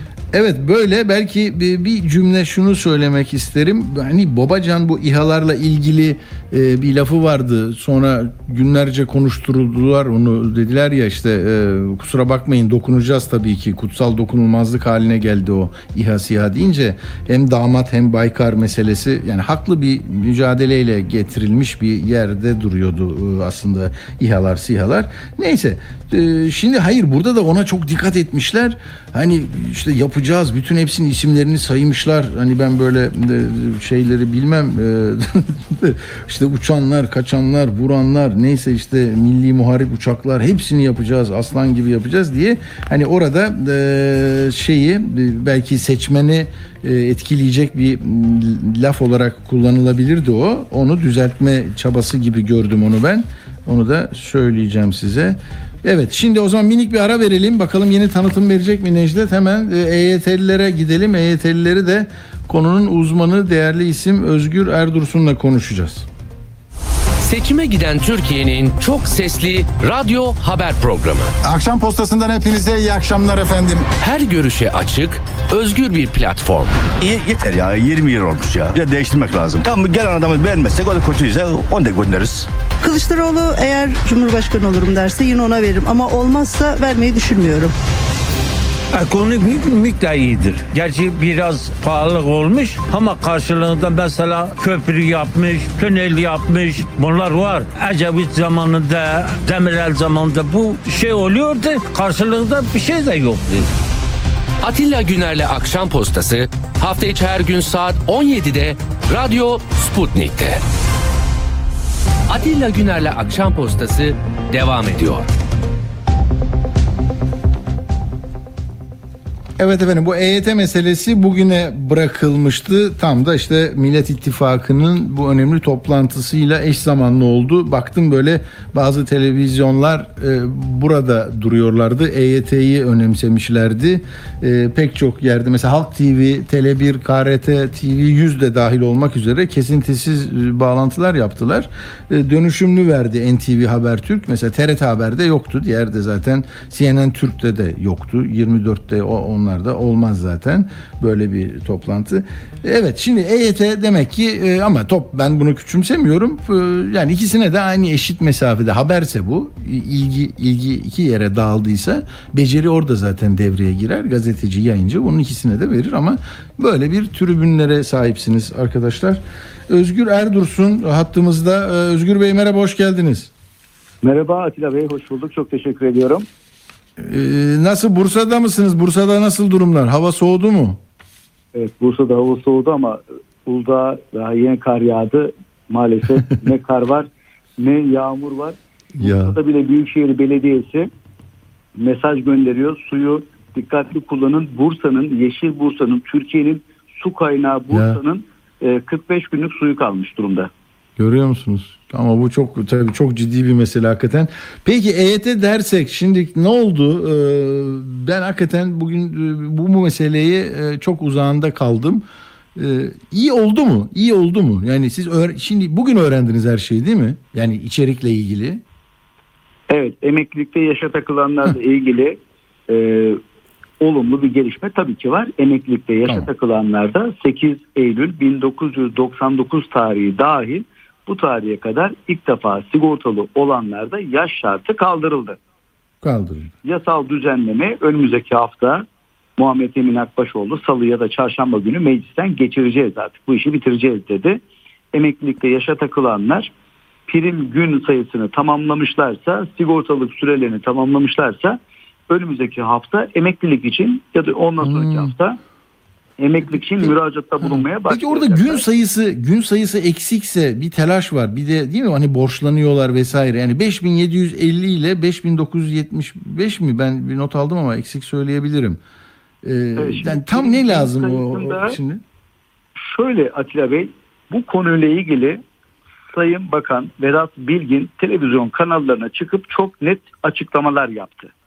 Evet böyle belki bir bir cümle şunu söylemek isterim. Hani Babacan bu İHA'larla ilgili e, bir lafı vardı. Sonra günlerce konuşturuldular onu dediler ya işte e, kusura bakmayın dokunacağız tabii ki. Kutsal dokunulmazlık haline geldi o İHA SİHA deyince hem damat hem Baykar meselesi yani haklı bir mücadeleyle getirilmiş bir yerde duruyordu e, aslında İHA'lar SİHA'lar. Neyse e, şimdi hayır burada da ona çok dikkat etmişler. Hani işte yapacağız bütün hepsinin isimlerini saymışlar. Hani ben böyle e, şeyleri bilmem. E, işte uçanlar, kaçanlar, vuranlar neyse işte milli muharip uçaklar hepsini yapacağız. Aslan gibi yapacağız diye. Hani orada e, şeyi e, belki seçmeni etkileyecek bir laf olarak kullanılabilirdi o. Onu düzeltme çabası gibi gördüm onu ben. Onu da söyleyeceğim size. Evet şimdi o zaman minik bir ara verelim. Bakalım yeni tanıtım verecek mi Necdet? Hemen e, EYT'lilere gidelim. EYT'lileri de konunun uzmanı değerli isim Özgür Erdursun'la konuşacağız. Seçime giden Türkiye'nin çok sesli radyo haber programı. Akşam postasından hepinize iyi akşamlar efendim. Her görüşe açık, özgür bir platform. İyi yeter ya 20 yıl olmuş ya. Bir de değiştirmek lazım. Tam gelen adamı beğenmezsek o da kötüyse onu da göndeririz. Kılıçdaroğlu eğer Cumhurbaşkanı olurum derse yine ona veririm ama olmazsa vermeyi düşünmüyorum. Ekonomik miktar iyidir. Gerçi biraz pahalılık olmuş ama karşılığında mesela köprü yapmış, tünel yapmış bunlar var. Ecevit zamanında, Demirel zamanında bu şey oluyordu. Karşılığında bir şey de yoktu. Atilla Güner'le Akşam Postası hafta içi her gün saat 17'de Radyo Sputnik'te. Atilla Güner'le Akşam Postası devam ediyor. Evet efendim bu EYT meselesi bugüne bırakılmıştı. Tam da işte Millet İttifakı'nın bu önemli toplantısıyla eş zamanlı oldu. Baktım böyle bazı televizyonlar e, burada duruyorlardı. EYT'yi önemsemişlerdi. E, pek çok yerde mesela Halk TV, Tele1, KRT, TV 100 de dahil olmak üzere kesintisiz e, bağlantılar yaptılar. E, dönüşümlü verdi NTV Habertürk. Mesela TRT Haber'de yoktu. Diğerde zaten CNN Türk'te de yoktu. 24'te o onlarda olmaz zaten böyle bir toplantı. Evet şimdi EYT demek ki e, ama top ben bunu küçümsemiyorum. E, yani ikisine de aynı eşit mesafede haberse bu ilgi ilgi iki yere dağıldıysa beceri orada zaten devreye girer. Gazeteci, yayıncı onun ikisine de verir ama böyle bir tribünlere sahipsiniz arkadaşlar. Özgür Erdursun hattımızda. E, Özgür Bey merhaba hoş geldiniz. Merhaba Atilla Bey, hoş bulduk. Çok teşekkür ediyorum. E, nasıl Bursa'da mısınız? Bursa'da nasıl durumlar? Hava soğudu mu? Evet, Bursa'da hava soğudu ama Uludağ daha yeni kar yağdı. Maalesef ne kar var ne yağmur var. Ya. Bursa'da bile Büyükşehir Belediyesi mesaj gönderiyor. Suyu dikkatli kullanın. Bursa'nın, Yeşil Bursa'nın, Türkiye'nin su kaynağı Bursa'nın e, 45 günlük suyu kalmış durumda. Görüyor musunuz? Ama bu çok tabii çok ciddi bir mesele hakikaten. Peki EYT dersek şimdi ne oldu? Ee, ben hakikaten bugün e, bu, bu meseleyi e, çok uzağında kaldım. Ee, iyi oldu mu? İyi oldu mu? Yani siz şimdi bugün öğrendiniz her şeyi değil mi? Yani içerikle ilgili. Evet, emeklilikte yaşa takılanlarla ilgili e, olumlu bir gelişme tabii ki var. Emeklilikte yaşa Tamam. takılanlarda 8 Eylül 1999 tarihi dahil bu tarihe kadar ilk defa sigortalı olanlarda yaş şartı kaldırıldı. Kaldırın. Yasal düzenleme önümüzdeki hafta Muhammed Emin Akbaşoğlu salı ya da çarşamba günü meclisten geçireceğiz artık bu işi bitireceğiz dedi. Emeklilikte yaşa takılanlar prim gün sayısını tamamlamışlarsa sigortalık sürelerini tamamlamışlarsa önümüzdeki hafta emeklilik için ya da ondan sonraki hafta emeklilik için müracaatta bulunmaya başlayacaklar. Peki orada gün sayısı gün sayısı eksikse bir telaş var. Bir de değil mi hani borçlanıyorlar vesaire. Yani 5750 ile 5975 mi? Ben bir not aldım ama eksik söyleyebilirim. Ee, şimdi yani tam ne lazım o, o şimdi? Şöyle Atilla Bey bu konuyla ilgili Sayın Bakan Vedat Bilgin televizyon kanallarına çıkıp çok net açıklamalar yaptı.